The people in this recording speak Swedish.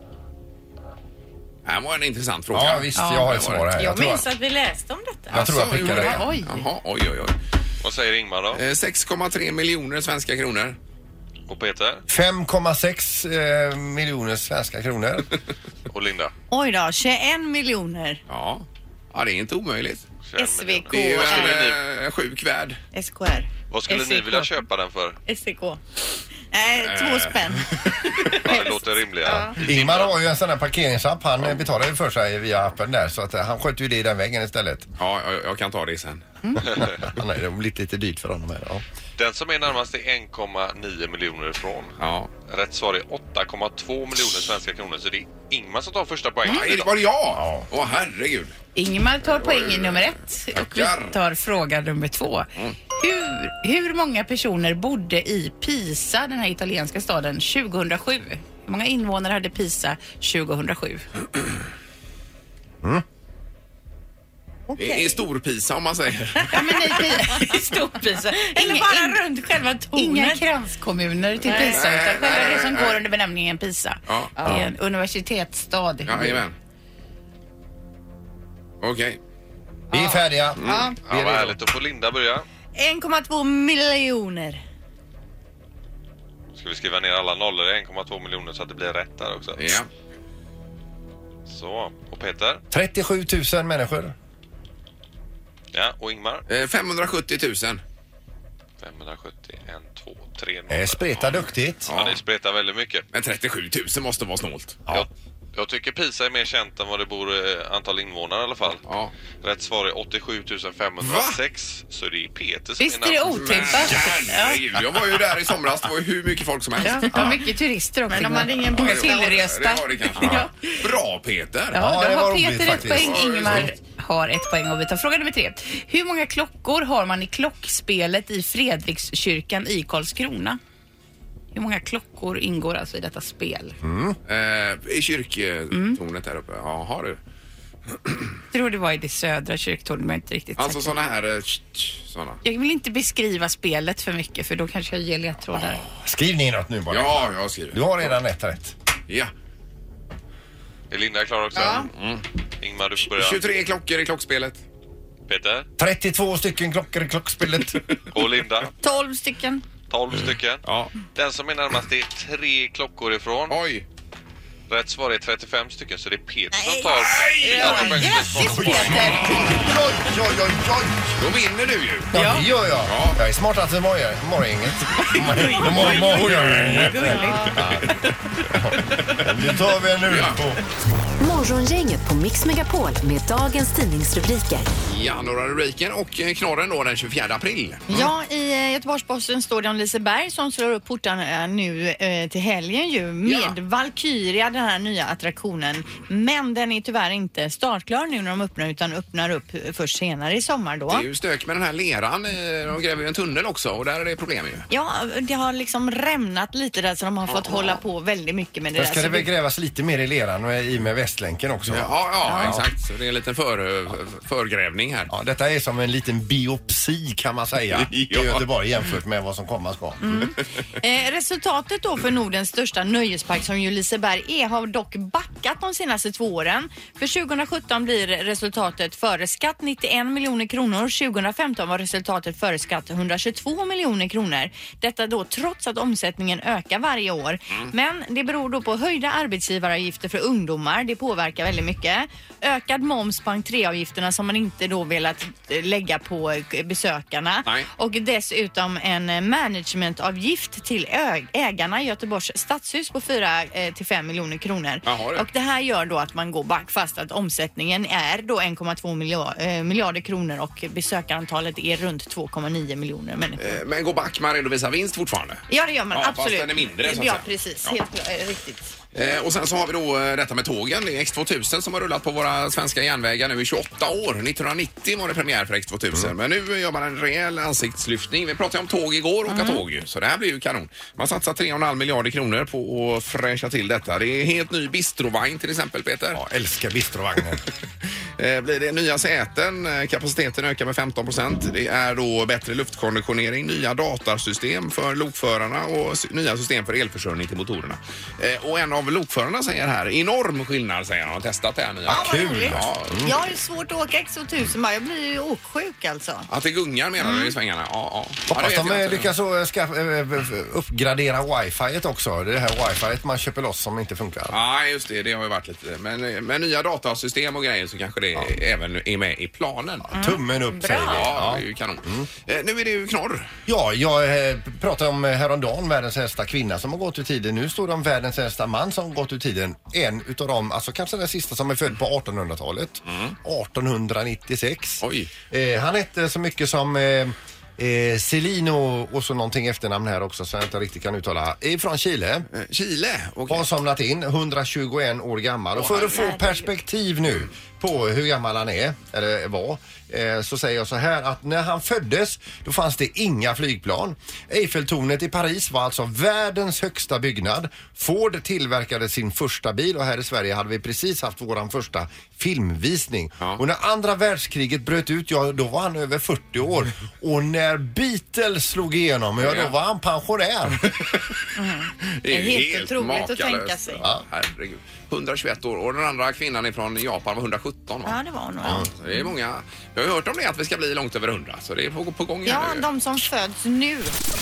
Det här var en intressant fråga. Ja visst, jag har ett svar här. Jag Jag tror minns att, att vi läste om detta. jag, tror jag Alltså, prickade gjorde rätt. det? Oj. Jaha, oj, oj, oj. Vad säger Ingmar då? Eh, 6,3 miljoner svenska kronor. Och Peter? 5,6 eh, miljoner svenska kronor. Och Linda? Oj då, 21 miljoner. Ja. ja, det är inte omöjligt. 21 miljoner. SVK. Det är ju Vad en skulle eh, sjuk värld. SKR. Vad skulle ni SEK. vilja köpa den för? SEK. Nej, två spänn. Ja, det låter rimligare. Ingmar har ju en sån där parkeringsapp. Han eh, betalar ju för sig via appen där så att eh, han sköter ju det i den vägen istället. Ja, jag, jag kan ta det sen. Han har ju blivit lite dyrt för honom här. Ja. Den som är närmast är 1,9 miljoner ifrån. Ja. Rätt svar är 8,2 miljoner svenska kronor. Så det är Ingmar som tar första poängen Nej, det idag. var jag! Åh, herregud. Ingmar tar poäng i nummer ett och vi Tackar. Mm. tar fråga nummer två. Hur, hur många personer bodde i Pisa, den här italienska staden, 2007? Hur många invånare hade Pisa 2007? Mm. Det är stor pisa om man säger. Ja, men i, Pi- i Storpisa. Eller bara runt själva tornet. Inga kranskommuner till Nej. Pisa, utan Nej, själva nej, det som nej. går under benämningen Pisa. Ja. Det är en universitetsstad. Jajamän. Okej. Vi är färdiga. Ja, vad härligt. Då får Linda börja. 1,2 miljoner. Ska vi skriva ner alla nollor i 1,2 miljoner så att det blir rätt där också? Ja. Så, och Peter? 37 000 människor. Ja, och Ingmar? Eh, 570 000. 570, 1, 2, 3 Eh, Spretar duktigt. Ja, det spretar väldigt mycket. Men 37 000 måste vara snålt. Jag, Jag tycker Pisa är mer känt än vad det bor eh, antal invånare i alla fall. Ja. Rätt svar är 87 506. Så det är Peter som Visst är det namnet. otippat? Ja. Herregud, jag var ju där i somras. Det var ju hur mycket folk som helst. Ja, och mycket turister också. Men de Ingmar. hade ingen Ja, det Många var- tillresta. Det var det kanske. Ja. Bra Peter! Ja, Ja, det då var har roligt Peter ett faktiskt. poäng, Ja, det är Ingmar har ett poäng och vi tar fråga nummer tre. Hur många klockor har man i klockspelet i Fredrikskyrkan i Karlskrona? Hur många klockor ingår alltså i detta spel? Mm. Eh, I kyrktornet där uppe. Jaha du. Jag tror det var i det södra kyrktornet, men jag är inte riktigt Alltså säker. såna här... eh, tsch, tsch, Såna. Jag vill inte beskriva spelet för mycket för då kanske jag ger ledtrådar. Skriv ner något nu bara. Ja, jag skriver. Du har redan ett rätt. Ja. Är Linda klar också? Mm. Ingmar, du får börja. 23 klockor i klockspelet. Peter 32 stycken klockor i klockspelet. och Linda. 12 stycken. 12 stycken. Mm. Ja. Den som är närmast är tre klockor ifrån. Oj! Rätt svar är 35 stycken, så det är Peter som tar... Ja, det är Grattis Peter! oj, oj, oj, oj. Då vinner du ju! Ja, det gör jag. Ja. Jag är smartast i morgon- morgongänget. Mor- mor- morgongänget. Ja. Det tar vi en nu på. Morgongänget på Mix Megapol med dagens tidningsrubriker. Ja, några rubriker och eh, knorren då den 24 april. Ja, i eh, Göteborgs-Posten står det om Liseberg som slår upp portarna eh, nu eh, till helgen ju med Ja. Valkyria, den här nya attraktionen. Men den är tyvärr inte startklar nu när de öppnar utan öppnar upp eh, först senare i sommar då. Det är ju stök med den här leran. eh, De gräver ju en tunnel också och där är det problem ju. Ja, det har liksom rämnat lite där så de har fått hålla på väldigt mycket med det Sen där. ska Så det väl grävas lite mer i leran och i med Västlänken också. alltså, Ja, ja, exakt. Så det är en liten för, eh, förgrävning här. Ja, detta är som en liten biopsi kan man säga i Ja. Mm. Göteborg jämfört med vad som komma ska. Mm. Eh, resultatet då för Nordens största nöjespark som ju Liseberg är har dock backat de senaste två åren. För 2017 blir resultatet före skatt 91 miljoner kronor. 2015 var resultatet före skatt 122 miljoner kronor. Detta då trots att omsättningen ökar varje år. Men det beror då på höjda arbetsgivaravgifter för ungdomar. Det påverkar väldigt mycket. Ökad moms på entréavgifterna som man inte då velat eh, lägga på eh, besökarna. Nej. Och dessutom en eh, managementavgift till ö- ägarna i Göteborgs stadshus på 4-5 miljoner kronor. Jaha, det. Och det här gör då att man går back fast att omsättningen är då 1,2 miljard, eh, miljarder kronor och besökarantalet är runt 2,9 miljoner människor. Eh, Men gå back, man redovisar vinst fortfarande. Ja, det gör man ja, fast absolut. den är mindre, så att Ja, säga. precis. Ja. Helt klart, eh, riktigt. Eh, Och sen så har vi då eh, detta med tågen. Det är X2000 som har rullat på våra svenska järnvägar nu i 28 år. 1990 var det premiär för X2000. Men nu gör man en rejäl ansiktslyftning. Vi pratade om tåg igår, åka tåg ju. Så det här blir ju kanon. Man satsar 3,5 miljarder kronor på att fräscha till detta. Det är helt ny bistrovagn till exempel, Peter. Ja, älskar bistrovagnen. Eh, Blir det nya säten, eh, kapaciteten ökar med 15 procent. Det är då bättre luftkonditionering, nya datarsystem för lokförarna och s- nya system för elförsörjning till motorerna. Eh, Och en av lokförarna säger här, enorm skillnad säger han, har testat det här nya. Ja, vad roligt. Ja, mm. Jag har ju svårt att åka XO1000 bara. Jag blir ju åksjuk alltså. att det gungar menar du i svängarna? Ja, ja. ja Hoppas det vet de jag eh, inte. lyckas så ska, uppgradera wifi också. Det här wifi man köper loss som inte funkar. Nej, just det. Det har ju varit lite. Men eh, med nya datasystem och grejer så kanske det även är med i planen. Tummen upp säger vi. Ja, Ja. det är ju kanon. Eh, Nu är det ju knorr. Ja, jag eh, pratade om eh, häromdagen världens äldsta kvinna som har gått ur tiden. Nu står det om världens äldsta man som har gått ur tiden. En utav dem, alltså kanske den sista som är född på 1800-talet. 1896. Mm. Oj. Eh, han hette så mycket som eh, eh, Celino och så någonting efternamn här också som jag inte riktigt kan uttala. Ifrån Chile. Eh, Chile? Okej. Har somnat in, 121 år gammal. Och för att få perspektiv nu på hur gammal han är, eller var, eh, så säger jag så här att när han föddes då fanns det inga flygplan. Eiffeltornet i Paris var alltså världens högsta byggnad. Ford tillverkade sin första bil och här i Sverige hade vi precis haft våran första filmvisning. Ja. Och när andra världskriget bröt ut, ja då var han över 40 år. Och när Beatles slog igenom, ja då var han pensionär. Det är ju Det är helt otroligt att makalöst. tänka sig. Ja, herregud. 121 år och den andra kvinnan ifrån Japan var 117 va? Ja, det var nog. Så det är många. Jag har ju hört om det att vi ska bli långt över 100 så det är på, på gång här Ja, nu. de som föds nu.